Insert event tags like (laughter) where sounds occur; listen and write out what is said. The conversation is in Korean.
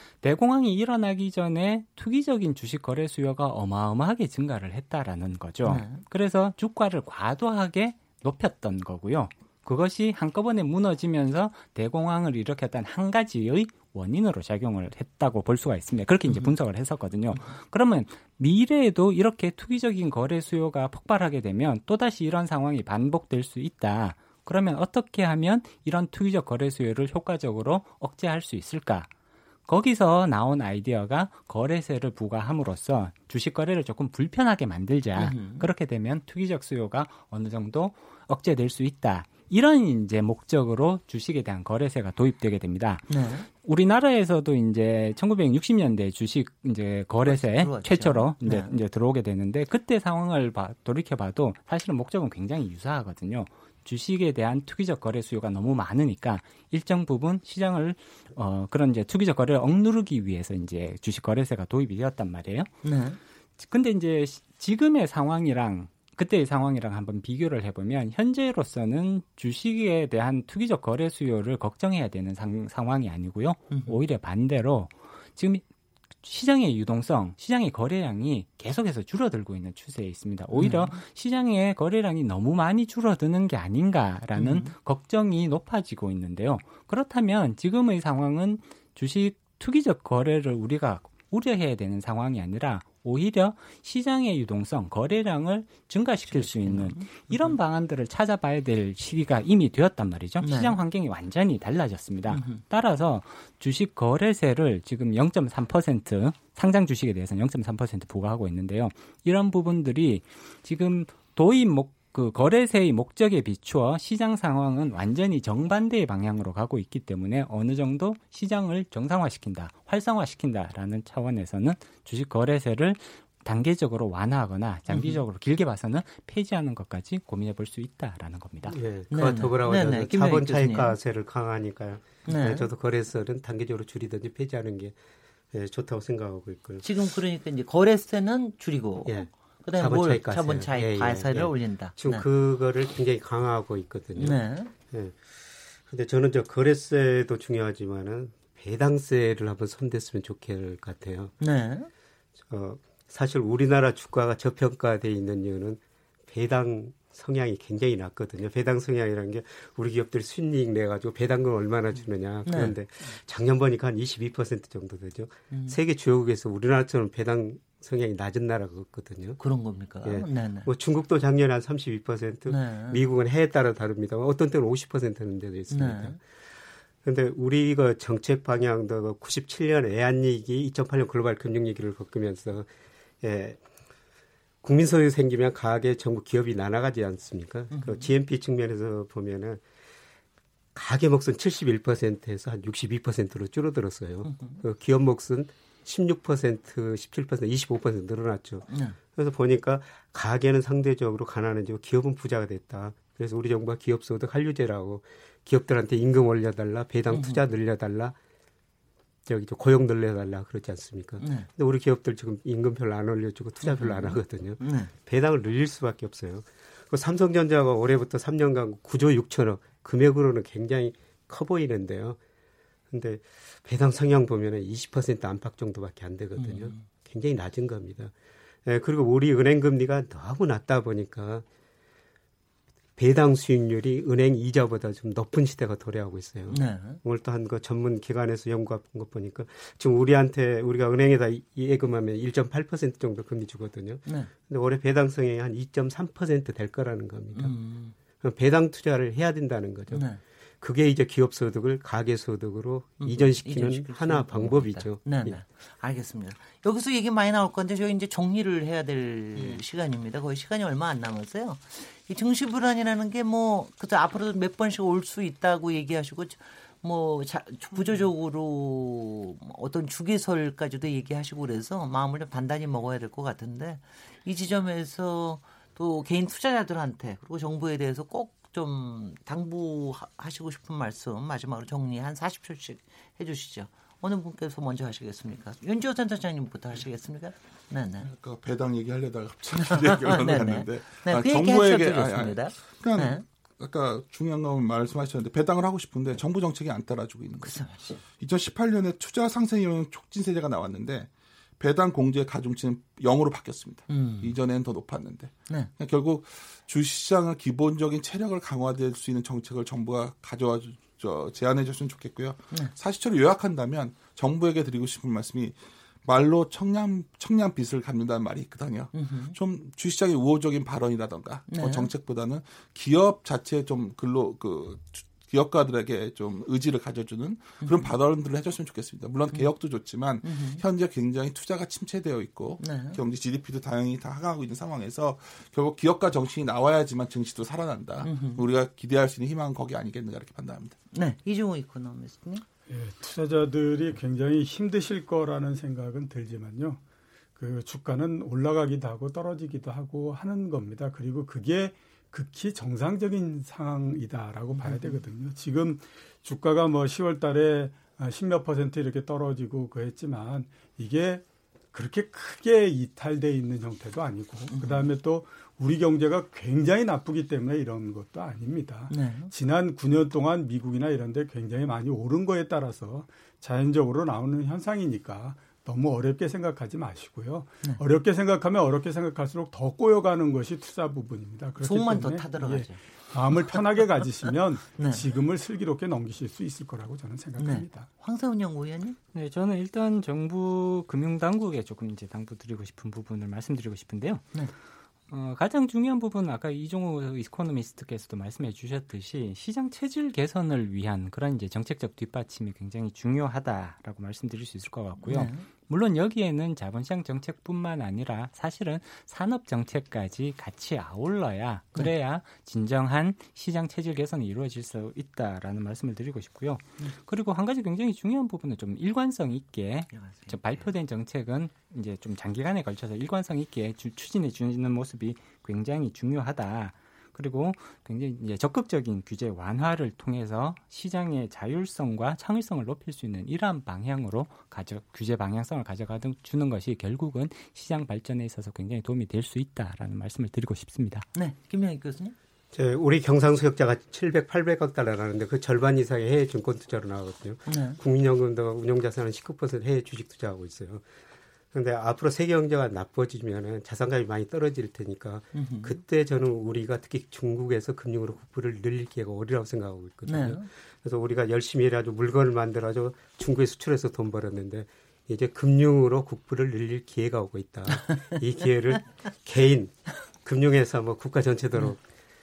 대공황이 일어나기 전에 투기적인 주식 거래 수요가 어마어마하게 증가를 했다라는 거죠. 네. 그래서 주가를 과도하게 높였던 거고요. 그것이 한꺼번에 무너지면서 대공황을 일으켰던 한 가지의 원인으로 작용을 했다고 볼 수가 있습니다. 그렇게 이제 음. 분석을 했었거든요. 그러면 미래에도 이렇게 투기적인 거래 수요가 폭발하게 되면 또다시 이런 상황이 반복될 수 있다. 그러면 어떻게 하면 이런 투기적 거래 수요를 효과적으로 억제할 수 있을까? 거기서 나온 아이디어가 거래세를 부과함으로써 주식 거래를 조금 불편하게 만들자. 그렇게 되면 투기적 수요가 어느 정도 억제될 수 있다. 이런 이제 목적으로 주식에 대한 거래세가 도입되게 됩니다. 네. 우리나라에서도 이제 1960년대 주식 이제 거래세 들어왔죠. 최초로 이제, 네. 이제 들어오게 되는데 그때 상황을 봐, 돌이켜 봐도 사실은 목적은 굉장히 유사하거든요. 주식에 대한 투기적 거래 수요가 너무 많으니까 일정 부분 시장을 어 그런 이제 투기적 거래를 억누르기 위해서 이제 주식 거래세가 도입이 되었단 말이에요. 네. 근데 이제 지금의 상황이랑 그때의 상황이랑 한번 비교를 해보면 현재로서는 주식에 대한 투기적 거래 수요를 걱정해야 되는 상, 상황이 아니고요. 오히려 반대로 지금 시장의 유동성, 시장의 거래량이 계속해서 줄어들고 있는 추세에 있습니다. 오히려 음. 시장의 거래량이 너무 많이 줄어드는 게 아닌가라는 음. 걱정이 높아지고 있는데요. 그렇다면 지금의 상황은 주식 투기적 거래를 우리가 우려해야 되는 상황이 아니라 오히려 시장의 유동성, 거래량을 증가시킬 수 있는 이런 방안들을 찾아봐야 될 시기가 이미 되었단 말이죠. 네. 시장 환경이 완전히 달라졌습니다. 따라서 주식 거래세를 지금 0.3% 상장 주식에 대해서는 0.3% 부과하고 있는데요. 이런 부분들이 지금 도입 목 그 거래세의 목적에 비추어 시장 상황은 완전히 정반대의 방향으로 가고 있기 때문에 어느 정도 시장을 정상화시킨다, 활성화시킨다라는 차원에서는 주식 거래세를 단계적으로 완화하거나 장기적으로 음. 길게 봐서는 폐지하는 것까지 고민해 볼 수 있다라는 겁니다. 네, 그와 더불어 네, 네. 자본 차익과세를 강화하니까요. 네. 네. 저도 거래세는 단계적으로 줄이든지 폐지하는 게 네, 좋다고 생각하고 있고요. 지금 그러니까 이제 거래세는 줄이고 예. 그다음에 자본 차익 가세. 자본 차익 예, 예, 예, 올린다. 지금 네. 그거를 굉장히 강화하고 있거든요. 네. 예. 근데 저는 저 거래세도 중요하지만은 배당세를 한번 손댔으면 좋겠을 것 같아요. 네. 어, 사실 우리나라 주가가 저평가돼 있는 이유는 배당 성향이 굉장히 낮거든요. 배당 성향이라는 게 우리 기업들이 순이익 내가지고 배당금 얼마나 주느냐. 네. 그런데 네. 작년 보니까 한 22% 정도 되죠. 음. 세계 주요국에서 우리나라처럼 배당 성향이 낮은 나라가 없거든요. 그런 겁니까? 예. 네네. 네. 뭐 중국도 작년에 한 32%, 네. 미국은 해에 따라 다릅니다. 어떤 때는 50%는 데도 있습니다. 네. 그런데 우리 이거 정책 방향도 97년 애한위기, 2008년 글로벌 금융위기를 겪으면서 예, 국민 소유 생기면 가계 정부 기업이 나눠가지 않습니까? 그 GNP 측면에서 보면은 가계 몫은 71%에서 한 62%로 줄어들었어요. 그 기업 몫은 16%, 17%, 25% 늘어났죠. 네. 그래서 보니까 가계는 상대적으로 가난해지고 기업은 부자가 됐다. 그래서 우리 정부가 기업 소득 한류제라고 기업들한테 임금 올려달라, 배당 투자 늘려달라, 저기 저 고용 늘려달라 그러지 않습니까? 네. 근데 우리 기업들 지금 임금 별로 안 올려주고 투자 별로 안 하거든요. 네. 배당을 늘릴 수밖에 없어요. 그 삼성전자가 올해부터 3년간 9조 6천억 금액으로는 굉장히 커 보이는데요. 근데 배당 성향 보면은 20% 안팎 정도밖에 안 되거든요. 음. 굉장히 낮은 겁니다. 예, 그리고 우리 은행 금리가 너무 낮다 보니까 배당 수익률이 은행 이자보다 좀 높은 시대가 도래하고 있어요. 네. 오늘 또 한 거 전문 기관에서 연구한 것 보니까 지금 우리한테 우리가 은행에다 예금하면 1.8% 정도 금리 주거든요. 네. 근데 올해 배당 성향이 한 2.3%될 거라는 겁니다. 음. 배당 투자를 해야 된다는 거죠. 네. 그게 이제 기업 소득을 가계 소득으로 음, 이전시키는 하나 방법이죠. 네, 네. 알겠습니다. 여기서 얘기 많이 나올 건데 저희 이제 정리를 해야 될 예. 시간입니다. 거의 시간이 얼마 안 남았어요. 이 증시 불안이라는 게뭐 그때 앞으로도 몇 번씩 올 수 있다고 얘기하시고 뭐 자, 구조적으로 어떤 주기설까지도 얘기하시고 그래서 마음을 좀 단단히 먹어야 될 것 같은데 이 지점에서 또 개인 투자자들한테 그리고 정부에 대해서 꼭 좀 당부하시고 싶은 말씀 마지막으로 정리 한 40초씩 해주시죠. 어느 분께서 먼저 하시겠습니까? 윤지호 센터장님부터 하시겠습니까? 네네. 그 배당 얘기하려다가 갑자기 얘기가 (laughs) 나갔는데 네, 아, 그 정부에게 아, 아, 그러니까 네. 아까 중요한 거 말씀하셨는데 배당을 하고 싶은데 정부 정책이 안 따라주고 있는 거죠. 2018년에 투자 상승이론 촉진 세제가 나왔는데 배당 공제 가중치는 0으로 바뀌었습니다. 음. 이전에는 더 높았는데 네. 결국 주시장을 기본적인 체력을 강화될 수 있는 정책을 정부가 가져와 저 제안해 줬으면 좋겠고요. 네. 사실처럼 요약한다면 정부에게 드리고 싶은 말씀이 말로 청량 청량 빚을 갚는다는 말이 있거든요. 음흠. 좀 주시장의 우호적인 발언이라던가 네. 뭐 정책보다는 기업 자체 좀 근로 그 기업가들에게 좀 의지를 가져주는 그런 음. 발언들을 해줬으면 좋겠습니다. 물론 음. 개혁도 좋지만 음. 현재 굉장히 투자가 침체되어 있고 네. 경제 GDP도 다행히 다 하강하고 있는 상황에서 결국 기업가 정신이 나와야지만 증시도 살아난다. 음. 우리가 기대할 수 있는 희망은 거기 아니겠는가 이렇게 판단합니다. 네, 이종호 이코노미스트님. 예, 투자자들이 굉장히 힘드실 거라는 생각은 들지만요. 그 주가는 올라가기도 하고 떨어지기도 하고 하는 겁니다. 그리고 그게 극히 정상적인 상황이다라고 봐야 음. 되거든요. 지금 주가가 뭐 10월 달에 10몇 퍼센트 이렇게 떨어지고 그랬지만 이게 그렇게 크게 이탈돼 있는 형태도 아니고 음. 그다음에 또 우리 경제가 굉장히 나쁘기 때문에 이런 것도 아닙니다. 네. 지난 9년 동안 미국이나 이런 데 굉장히 많이 오른 거에 따라서 자연적으로 나오는 현상이니까 너무 어렵게 생각하지 마시고요. 네. 어렵게 생각하면 어렵게 생각할수록 더 꼬여가는 것이 투자 부분입니다. 속만 더 타들어가죠. 예, 마음을 편하게 가지시면 (laughs) 네. 지금을 슬기롭게 넘기실 수 있을 거라고 저는 생각합니다. 네. 황세훈 연구위원님? 네, 저는 일단 정부 금융당국에 조금 이제 당부드리고 싶은 부분을 말씀드리고 싶은데요. 네. 어, 가장 중요한 부분은 아까 이종호 이코노미스트께서도 말씀해 주셨듯이 시장 체질 개선을 위한 그런 이제 정책적 뒷받침이 굉장히 중요하다라고 말씀드릴 수 있을 것 같고요. 네. 물론 여기에는 자본시장 정책뿐만 아니라 사실은 산업 정책까지 같이 아울러야 그래야 네. 진정한 시장 체질 개선이 이루어질 수 있다라는 말씀을 드리고 싶고요. 네. 그리고 한 가지 굉장히 중요한 부분은 좀 일관성 있게 발표된 정책은 이제 좀 장기간에 걸쳐서 일관성 있게 주, 추진해 주는 모습이 굉장히 중요하다. 그리고 굉장히 이제 적극적인 규제 완화를 통해서 시장의 자율성과 창의성을 높일 수 있는 이러한 방향으로 가져 규제 방향성을 가져가 주는 것이 결국은 시장 발전에 있어서 굉장히 도움이 될 수 있다라는 말씀을 드리고 싶습니다. 네, 김영희 교수님. 저 우리 경상수역자가 700, 800억 달러라는데 그 절반 이상이 해외 증권 투자로 나오거든요. 네. 국민연금도 운용자산은 19% 해외 주식 투자하고 있어요. 그런데 앞으로 세계 경제가 나빠지면 자산감이 많이 떨어질 테니까 음흠. 그때 저는 우리가 특히 중국에서 금융으로 국부를 늘릴 기회가 오리라고 생각하고 있거든요. 네. 그래서 우리가 열심히 일해가지고 물건을 만들어가지고 중국에 수출해서 돈 벌었는데 이제 금융으로 국부를 늘릴 기회가 오고 있다. (laughs) 이 기회를 개인 금융에서 뭐 국가 전체도로